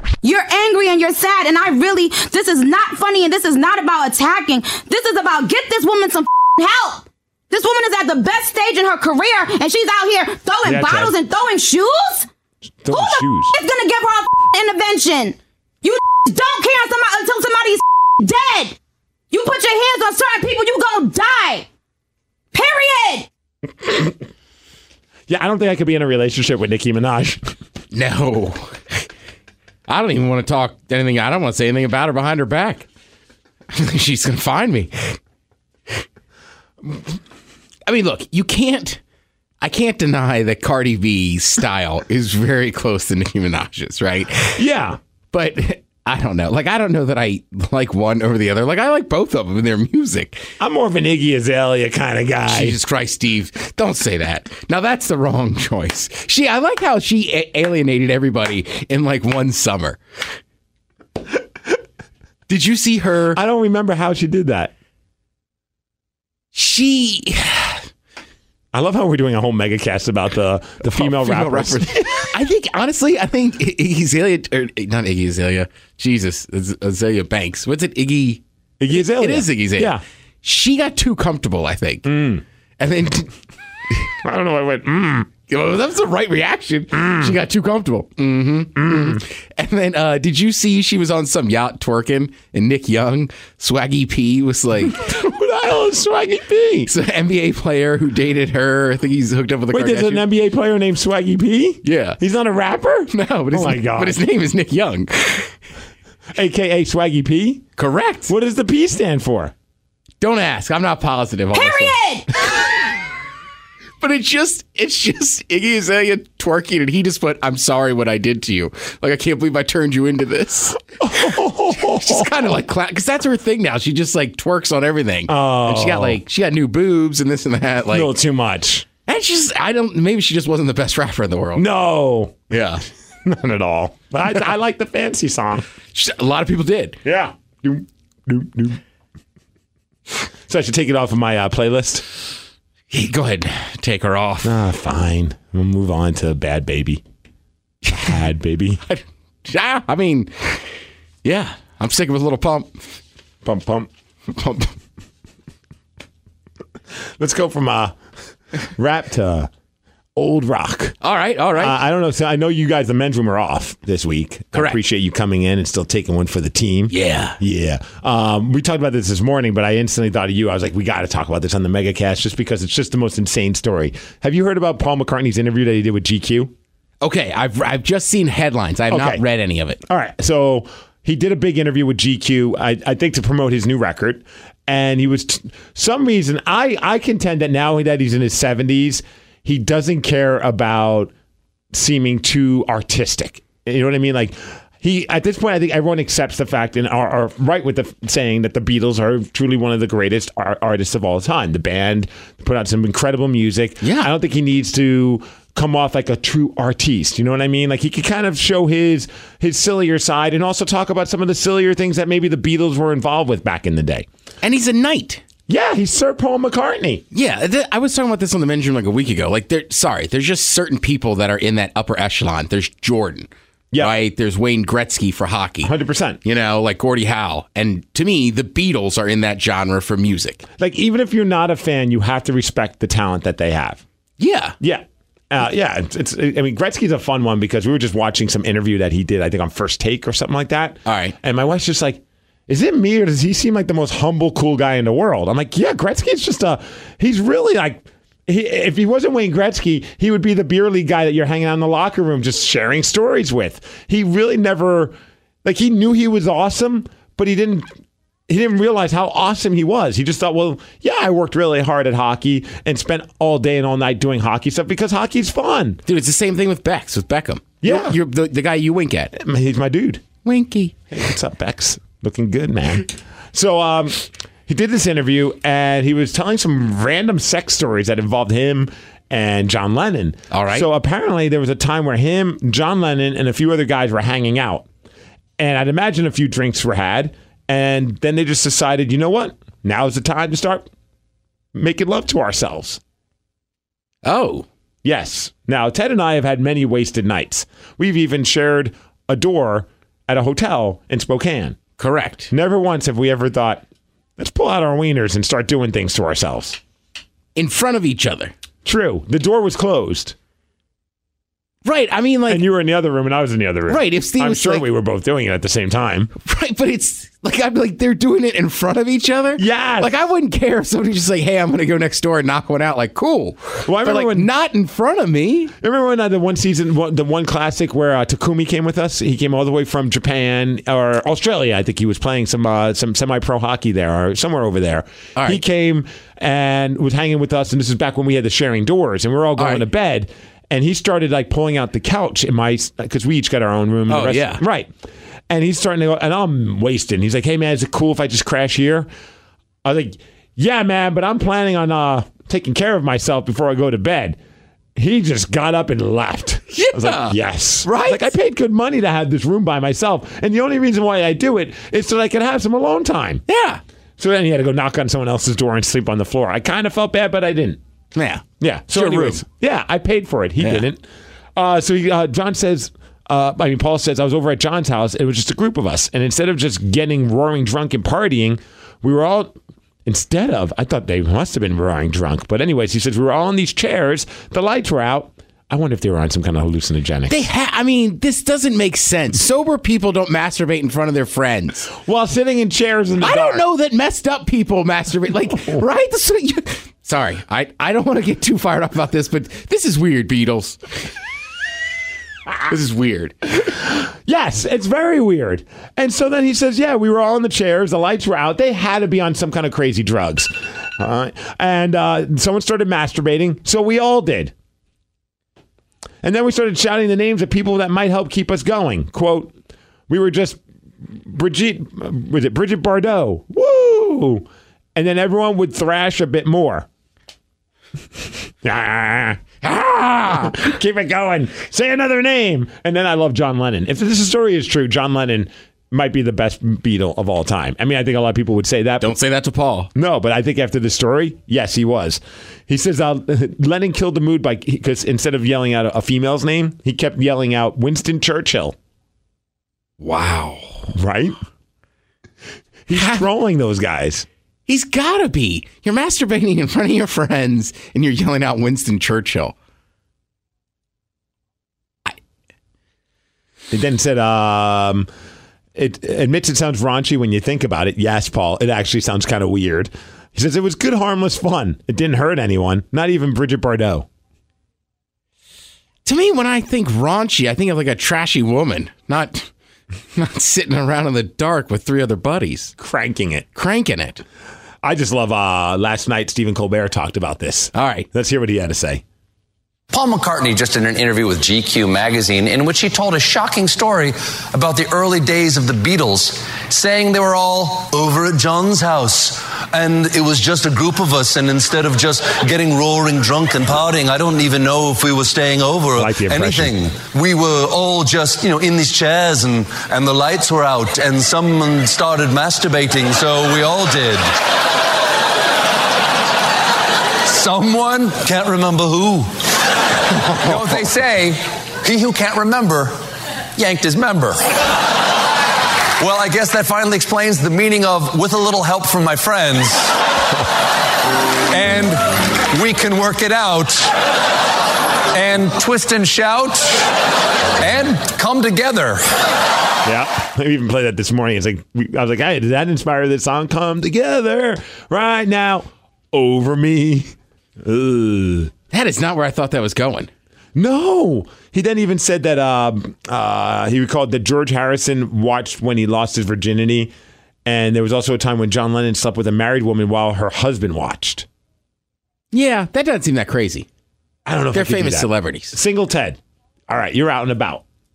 You're angry and you're sad, and I really, this is not funny and this is not about attacking. This is about get this woman some help. This woman is at the best stage in her career, and she's out here throwing Yeah, Chad. bottles and throwing shoes? Don't Who the choose. f- is gonna give her a f- intervention? You don't care somebody, until somebody's f- dead. You put your hands on certain people, you gonna die. Period. Yeah, I don't think I could be in a relationship with Nicki Minaj. no. I don't even want to talk anything. I don't want to say anything about her behind her back. She's gonna find me. I mean, look, you can't. I can't deny that Cardi B's style is very close to Nicki Minaj's, right? yeah. But I don't know. Like, I don't know that I like one over the other. Like, I like both of them and their music. I'm more of an Iggy Azalea kind of guy. Jesus Christ, Steve! Don't say that. Now that's the wrong choice. She, I like how she a- alienated everybody in like one summer. Did you see her? I don't remember how she did that. She I love how we're doing a whole megacast about the, the female, Oh, female rappers. rappers. I think honestly, I think I- Iggy Azalea, or, not Iggy Azalea. Jesus, Az- Azalea Banks. What's it? Iggy Iggy Azalea. It is Iggy Azalea. Yeah. Hmm. She got too comfortable, I think. And then I don't know. I went. Hmm. Mm. you know, that was the right reaction. She got too comfortable. Mm-hmm. hmm. And then uh, did you see she was on some yacht twerking and Nick Young, Swaggy P was like Who the hell is Swaggy P? it's an NBA player who dated her. I think he's hooked up with a Wait, there's an Kardashian. NBA player named Swaggy P. Yeah. he's not a rapper. no, but his, oh my god, but his name is Nick Young. AKA Swaggy P. Correct. What does the P stand for? Don't ask. I'm not positive. On This one. Period. But it's just, it's just Iggy Azalea twerking, and he just put, "I'm sorry what I did to you. Like I can't believe I turned you into this." She's kind of like because that's her thing now. She just like twerks on everything. Oh, and she got like she got new boobs and this and that. A Like, little too much. and she's I don't maybe she just wasn't the best rapper in the world. No, Yeah, not at all. But I, I like the fancy song. She- a lot of people did. Yeah. Doom, doom, doom. So I should take it off of my uh, playlist. Hey, Go ahead, take her off. Ah, fine. We'll move on to Bad Baby. Bad Baby. Yeah, I mean, yeah, I'm sticking with Little Pump. pump, pump. Pump. Let's go from uh, rap to old rock. All right, all right. Uh, I don't know. So I know you guys, the men's room, are off this week. I Correct. appreciate you coming in and still taking one for the team. yeah. Yeah. Um, we talked about this this morning, but I instantly thought of you. I was like, we got to talk about this on the megacast just because it's just the most insane story. Have you heard about Paul McCartney's interview that he did with GQ? Okay, I've I've just seen headlines. I've Okay. not read any of it. All right. So he did a big interview with GQ, I, I think, to promote his new record. And he was, t- some reason, I, I contend that now that he's in his 70s, he doesn't care about seeming too artistic. You know what I mean? Like, he, at this point, I think everyone accepts the fact and are, are right with the f- saying that the Beatles are truly one of the greatest ar- artists of all time. The band put out some incredible music. Yeah. I don't think he needs to come off like a true artiste. You know what I mean? Like he could kind of show his his sillier side and also talk about some of the sillier things that maybe the Beatles were involved with back in the day. And he's a knight. Yeah, he's Sir Paul McCartney. Yeah, th- I was talking about this on the men's room like a week ago. Like, there, sorry, there's just certain people that are in that upper echelon. There's Jordan, Yeah. right? There's Wayne Gretzky for hockey, 100%. You know, like Gordie Howe. And to me, the Beatles are in that genre for music. Like even if you're not a fan, you have to respect the talent that they have. Yeah, Yeah. Uh, yeah, it's, it's. I mean, Gretzky's a fun one because we were just watching some interview that he did, I think on First Take or something like that. All right. And my wife's just like, "Is it me or does he seem like the most humble, cool guy in the world?" I'm like, "Yeah, Gretzky's just a. He's really like, he, if he wasn't Wayne Gretzky, he would be the beer league guy that you're hanging out in the locker room just sharing stories with. He really never, like, he knew he was awesome, but he didn't he didn't realize how awesome he was. He just thought, well, yeah, I worked really hard at hockey and spent all day and all night doing hockey stuff because hockey's fun. dude, it's the same thing with Bex, with Beckham. Yeah. you're, you're the, the guy you wink at, He's my dude. Winky. Hey, what's up, Bex? Looking good, man. So, um, he did this interview and he was telling some random sex stories that involved him and John Lennon. All right. So apparently there was a time where him, John Lennon, and a few other guys were hanging out. And I'd imagine a few drinks were had. And then they just decided, you know what? Now's the time to start making love to ourselves. Oh, Yes. Now, Ted and I have had many wasted nights. We've even shared a door at a hotel in Spokane. correct. Never once have we ever thought, let's pull out our wieners and start doing things to ourselves. In front of each other. True. The door was closed, Right. I mean, like, and you were in the other room, and I was in the other room. Right, if Steve I'm was sure like- we were both doing it at the same time. Right, but it's like I'm like they're doing it in front of each other. Yes. Like I wouldn't care if somebody just like, hey, I'm gonna go next door and knock one out. Like, cool. Well, I remember but, like, when- not in front of me. Remember when uh, the one season, one, the one classic where uh, Takumi came with us? He came all the way from Japan or Australia. I think he was playing some uh, some semi pro hockey there or somewhere over there. All right. He came and was hanging with us, and this is back when we had the sharing doors, and we were all going right. to bed. And he started like pulling out the couch in my because we each got our own room. and the Oh, rest- yeah. right. And he's starting to go, and I'm wasted. He's like, "Hey man, is it cool if I just crash here?" I was like, "Yeah, man, but I'm planning on uh, taking care of myself before I go to bed." He just got up and left. I was Yeah. like, "Yes, I was Right? Like I paid good money to have this room by myself, and the only reason why I do it is so that I can have some alone time." Yeah. So then he had to go knock on someone else's door and sleep on the floor. I kind of felt bad, but I didn't. Yeah. Yeah. So Sure, anyways, Rube. yeah, I paid for it. He Yeah. didn't. Uh, so he, uh, John says, uh, I mean, Paul says, I was over at John's house. It was just a group of us. And instead of just getting roaring drunk and partying, we were all instead of I thought they must have been roaring drunk. But anyways, he says we were all in these chairs. The lights were out. I wonder if they were on some kind of hallucinogenic. They ha- I mean, this doesn't make sense. Sober people don't masturbate in front of their friends. While sitting in chairs in the I dark. don't know that messed up people masturbate. Like, right? So you- sorry, I, I don't want to get too fired up about this, but this is weird, Beatles. this is weird. Yes, it's very weird. And so then he says, Yeah, we were all in the chairs. The lights were out. They had to be on some kind of crazy drugs. All right. And uh, someone started masturbating. So we all did. And then we started shouting the names of people that might help keep us going. Quote, We were just Brigitte, was it Bridget Bardot? Woo! And then everyone would thrash a bit more. Ah, ah, keep it going. Say another name. And then I love John Lennon. If this story is true, John Lennon might be the best Beatle of all time. I mean, I think a lot of people would say that. Don't say that to Paul. No, but I think after the story, yes, he was. He says uh, Lennon killed the mood by because instead of yelling out a, a female's name, he kept yelling out Winston Churchill. Wow. Right? He's trolling those guys. He's gotta be. You're masturbating in front of your friends and you're yelling out Winston Churchill. It then said, um, it admits it sounds raunchy when you think about it. Yes, Paul, it actually sounds kind of weird. He says it was good, harmless fun. It didn't hurt anyone, not even Bridget Bardot. To me, when I think raunchy, I think of like a trashy woman, not not sitting around in the dark with three other buddies, Cranking it. cranking it. I just love uh, last night Stephen Colbert talked about this. All right. Let's hear what he had to say. Paul McCartney just did an interview with GQ magazine in which he told a shocking story about the early days of the Beatles, saying they were all over at John's house and it was just a group of us and instead of just getting roaring drunk and partying, I don't even know if we were staying over or Like the impression. anything. We were all just, you know, in these chairs and, and the lights were out and someone started masturbating, so we all did. Someone? Can't remember who. You know what they say? He who can't remember yanked his member. Well, I guess that finally explains the meaning of with a little help from my friends. And we can work it out. And twist and shout. And come together. Yeah, we even played that this morning. It's like we- I was like, "Hey, did that inspire this song? Come together right now, over me." Ugh. That is not where I thought that was going. No, he then even said that um, uh, he recalled that George Harrison watched when he lost his virginity, and there was also a time when John Lennon slept with a married woman while her husband watched. Yeah, that doesn't seem that crazy. I don't know. if I They're could do famous that. celebrities. Single Ted. All right, you're out and about.